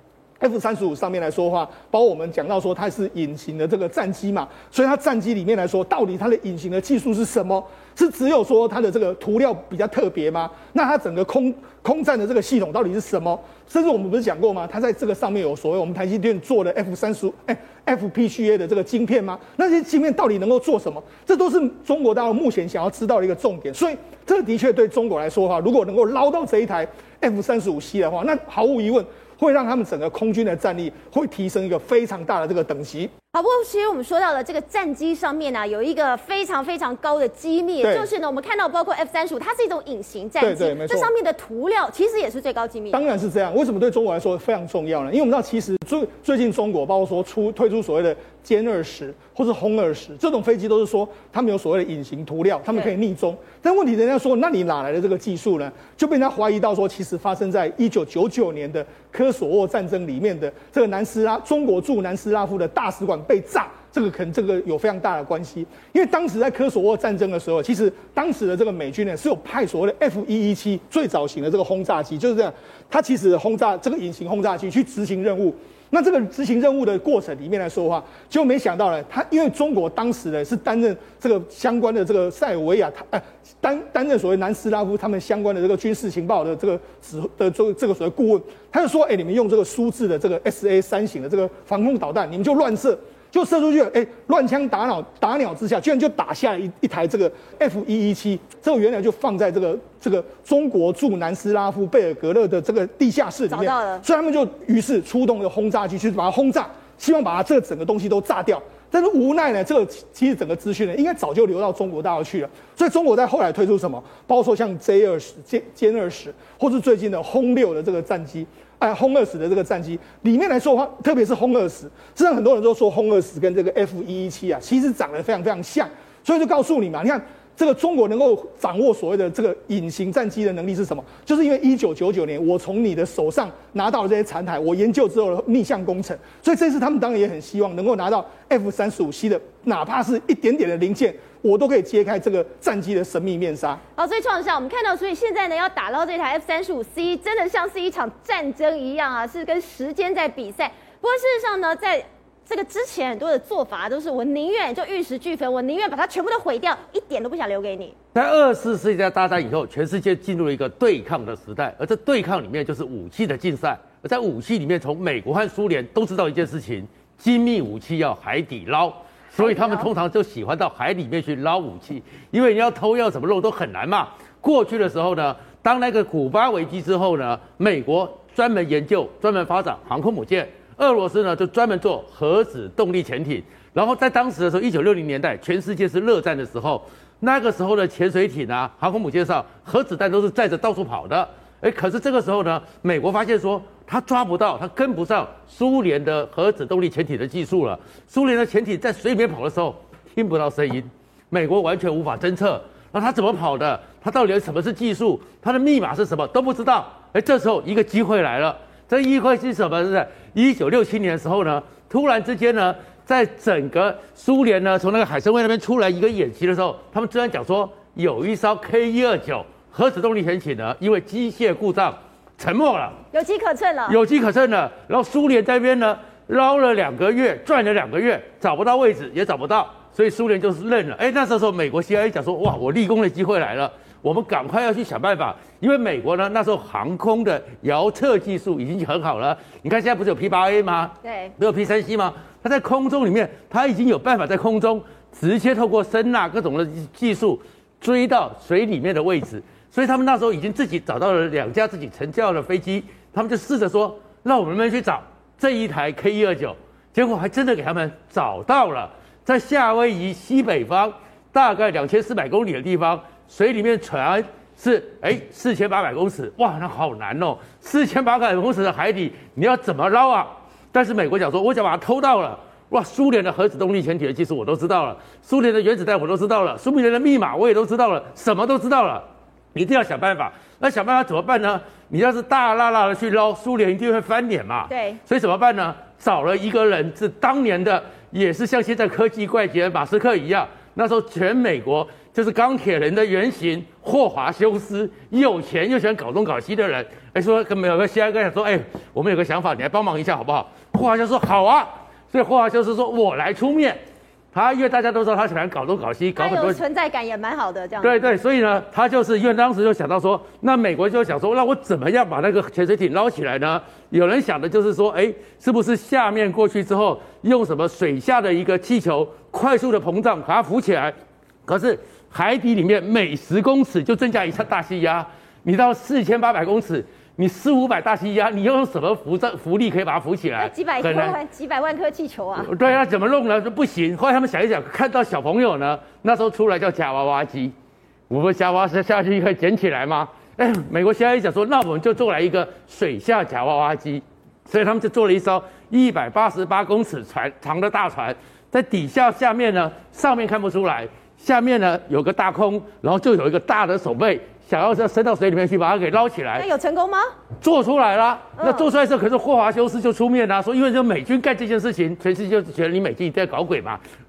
F 三十五上面来说的话，包括我们讲到说它是隐形的这个战机嘛，所以它战机里面来说，到底它的隐形的技术是什么？是只有说它的这个涂料比较特别吗？那它整个空空战的这个系统到底是什么？甚至我们不是讲过吗？它在这个上面有所谓我们台积电做的 F 三十五哎 FPGA 的这个晶片吗？那些晶片到底能够做什么？这都是中国大陆目前想要知道的一个重点。所以这的确对中国来说的话，如果能够捞到这一台 F 三十五 C 的话，那毫无疑问。会让他们整个空军的战力会提升一个非常大的这个等级。好，不过其实我们说到了这个战机上面呢、啊，有一个非常非常高的机密，就是呢，我们看到包括 F 三十五，它是一种隐形战机。这上面的涂料其实也是最高机密。当然是这样。为什么对中国来说非常重要呢？因为我们知道，其实最最近中国包括说出推出所谓的歼二十或是轰二十这种飞机，都是说他们有所谓的隐形涂料，他们可以逆中。但问题人家说，那你哪来的这个技术呢？就被人家怀疑到说，其实发生在一九九九年的科索沃战争里面的这个南斯拉中国驻南斯拉夫的大使馆被炸。这个可能这个有非常大的关系，因为当时在科索沃战争的时候，其实当时的这个美军呢是有派所谓的 F 一一七最早型的这个轰炸机，就是这样，它其实轰炸这个隐形轰炸机去执行任务。那这个执行任务的过程里面来说的话，就没想到呢，他因为中国当时呢是担任这个相关的这个塞尔维亚，他呃担担任所谓南斯拉夫他们相关的这个军事情报的这个指的这个这个所谓顾问，他就说，哎，你们用这个苏制的这个 S A 三型的这个防空导弹，你们就乱射。就射出去，哎，乱枪打鸟，打鸟之下，居然就打下了一一台这个 F 一一七，这个原来就放在这个这个中国驻南斯拉夫贝尔格勒的这个地下室里面，所以他们就于是出动了轰炸机去把它轰炸，希望把它这个整个东西都炸掉。但是无奈呢，这个其实整个资讯呢，应该早就流到中国大陆去了。所以中国在后来推出什么，包括说像 J 二十、歼歼二十，或是最近的轰六的这个战机。哎，轰二十的这个战机里面来说的话，特别是轰二十，实际上很多人都说轰二十跟这个 F 一一七啊，其实长得非常非常像，所以就告诉你嘛，你看这个中国能够掌握所谓的这个隐形战机的能力是什么？就是因为一九九九年我从你的手上拿到了这些残骸，我研究之后的逆向工程，所以这次他们当然也很希望能够拿到 F 三十五 C 的，哪怕是一点点的零件。我都可以揭开这个战机的神秘面纱。好，所以创下我们看到，所以现在呢，要打捞这台 F 三十五 C，真的像是一场战争一样啊，是跟时间在比赛。不过事实上呢，在这个之前很多的做法都是，我宁愿就玉石俱焚，我宁愿把它全部都毁掉，一点都不想留给你。在二次世界大战以后，全世界进入了一个对抗的时代，而这对抗里面就是武器的竞赛。而在武器里面，从美国和苏联都知道一件事情：精密武器要海底捞。所以他们通常就喜欢到海里面去捞武器，因为你要偷要怎么弄都很难嘛。过去的时候呢，当那个古巴危机之后呢，美国专门研究、专门发展航空母舰，俄罗斯呢就专门做核子动力潜艇。然后在当时的时候，一九六零年代，全世界是热战的时候，那个时候的潜水艇啊、航空母舰上，核子弹都是载着到处跑的。诶，可是这个时候呢，美国发现说，他抓不到，他跟不上苏联的核子动力潜艇的技术了。苏联的潜艇在水里面跑的时候，听不到声音，美国完全无法侦测。那他怎么跑的？他到底有什么是技术？他的密码是什么都不知道。诶，这时候一个机会来了，这机会是什么？是不是一九六七年的时候呢，突然之间呢，在整个苏联呢，从那个海参崴那边出来一个演习的时候，他们居然讲说，有一艘 K 一二九。核子动力潜艇呢，因为机械故障沉没了，有机可乘了，有机可乘了。然后苏联这边呢，捞了两个月，转了两个月，找不到位置，也找不到，所以苏联就是认了。哎，那时候美国 CIA 讲说，哇，我立功的机会来了，我们赶快要去想办法，因为美国呢那时候航空的遥测技术已经很好了。你看现在不是有 P 八 A 吗？对，没有 P 三 C 吗？它在空中里面，它已经有办法在空中直接透过声呐各种的技术追到水里面的位置。所以他们那时候已经自己找到了两架自己成交的飞机，他们就试着说，让我们们去找这一台 K 一二九，结果还真的给他们找到了，在夏威夷西北方大概两千四百公里的地方，水里面船是哎四千八百公尺，哇，那好难哦，四千八百公尺的海底你要怎么捞啊？但是美国讲说，我想把它偷到了，哇，苏联的核子动力潜艇的技术我都知道了，苏联的原子弹我都知道了，苏联的密码我也都知道了，什么都知道了。你一定要想办法，那想办法怎么办呢？你要是大剌剌的去捞，苏联一定会翻脸嘛。对，所以怎么办呢？找了一个人，是当年的，也是像现在科技怪杰马斯克一样，那时候全美国就是钢铁人的原型霍华修斯，有钱又喜欢搞东搞西的人。哎，说跟有个 CIA 跟他说，哎，我们有个想法，你来帮忙一下好不好？霍华修斯说好啊，所以霍华修斯说我来出面。他因为大家都知道他喜欢搞东搞西，搞很多存在感也蛮好的这样。对对，所以呢，他就是因为当时就想到说，那美国就想说，那我怎么样把那个潜水艇捞起来呢？有人想的就是说，哎，是不是下面过去之后，用什么水下的一个气球快速的膨胀把它浮起来？可是海底里面每十公尺就增加一次大气压，你到四千八百公尺。你四五百大气压，你用什么浮这浮力可以把它浮起来？几百颗万几百万颗气球啊！对啊，怎么弄呢？就不行。后来他们想一想，看到小朋友呢，那时候出来叫夹娃娃机，我们夹娃娃下去可以捡起来吗？哎，美国现在想说，那我们就做来一个水下夹娃娃机，所以他们就做了一艘一百八十八公尺船长的大船，在底下下面呢，上面看不出来，下面呢有个大空，然后就有一个大的手背。想要再伸到水里面去把它给捞起来，那有成功吗？做出来了。那做出来的时候，可是霍华修斯就出面了，说因为就美军干这件事情，全世界就觉得你美军在搞鬼嘛。